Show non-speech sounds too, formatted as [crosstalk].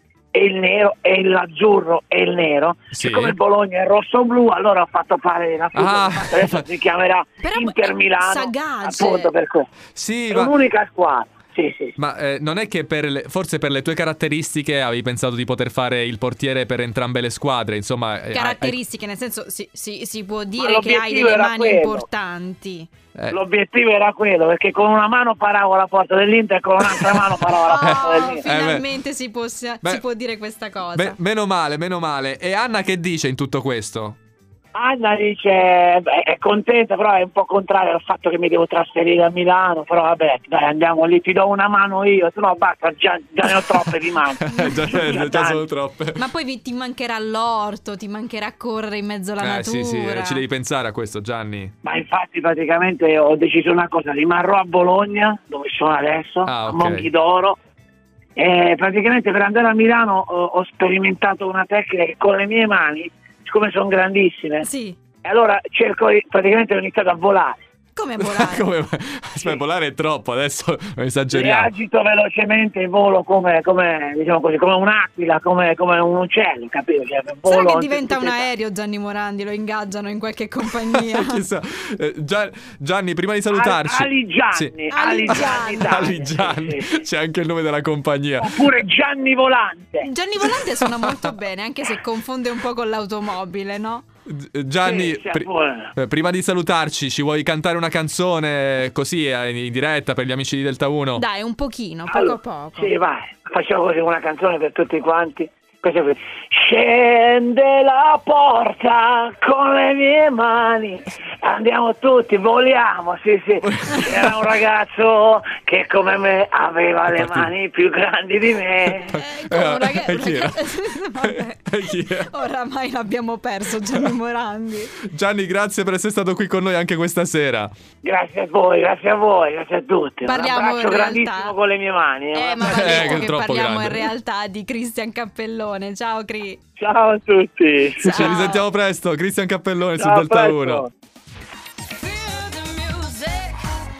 e il nero e l'azzurro e il nero. Sì. Siccome il Bologna è rosso-blu, allora ho fatto fare la fusione. Ah. Adesso si chiamerà Però- cioè, Inter Milano. Sagace. Appunto per questo. Sì, È ma. un'unica squadra. Sì, sì. ma, eh, non è che per le- forse per le tue caratteristiche avevi pensato di poter fare il portiere per entrambe le squadre, insomma. eh, hai- Caratteristiche, nel senso si, si- si può dire Ma che hai l'obiettivo delle era mani quello. importanti. hai- eh, L'obiettivo era quello, perché con una mano paravo la porta dell'Inter e con un'altra mano paravo la porta Oh, dell'Inter. finalmente si, può, si Beh. può dire questa cosa. me- meno male, meno male. E Anna che dice in tutto questo? Anna dice, beh, è contenta, però è un po' contraria al fatto che mi devo trasferire a Milano, però vabbè, dai andiamo lì, ti do una mano io, se no basta, già, già Eh, ne ho troppe di mano. [laughs] Eh, già, già Tanti. sono troppe. Ma poi vi- ti mancherà l'orto, ti mancherà correre in mezzo alla eh, natura. sì, sì, eh, ci devi pensare a questo, Gianni. Ma infatti praticamente ho deciso una cosa, rimarrò a Bologna, dove sono adesso, Ah, a ok. Monchi d'Oro. E praticamente per andare a Milano ho, ho sperimentato una tecnica che con le mie mani, siccome sono grandissime, Sì. e allora cerco di- praticamente ho iniziato a volare. [laughs] Come volare? Come- Aspetta, volare è troppo, adesso [laughs] Mi esageriamo. agito velocemente e volo come, come, diciamo così, come un'aquila, come, come un uccello, capito? Cioè, Sarà volo che in diventa un tutte le- aereo Gianni Morandi, lo ingaggiano in qualche [laughs] compagnia. Chissà. Eh, Gian- Gianni, prima di salutarci. Al- Ali Gianni, Sì. Ali Gianni. Gianni, Italia, Ali Gianni, sì, sì. c'è anche il nome della compagnia. Oppure Gianni Volante. Gianni Volante suona molto bene, anche se confonde un po' con l'automobile, no? G- Gianni, Sì, sì, pri- buono. eh, prima di salutarci, ci vuoi cantare una canzone così eh, in diretta per gli amici di Delta 1? Dai, un pochino, poco a Allora, poco. Sì, vai. Facciamo così una canzone per tutti quanti. Questa è per- Scende la porta con le mie mani. Andiamo tutti, voliamo, sì, sì. C'era un ragazzo che come me aveva È le partito. mani più grandi di me. Eh, come un raga- Eh, chi era? [laughs] Vabbè. Eh, chi era? Oramai l'abbiamo perso Gianni Morandi. [laughs] Gianni, grazie per essere stato qui con noi anche questa sera. Grazie a voi, grazie a voi, grazie a tutti. Parliamo un abbraccio in realtà. grandissimo con le mie mani. Eh, ma Eh, va detto che è che troppo parliamo grande. in realtà di Cristian Cappellone. Ciao Cri. Ciao a tutti. Ciao. Ci risentiamo presto, Cristian Cappellone su Ciao, Delta presto. 1.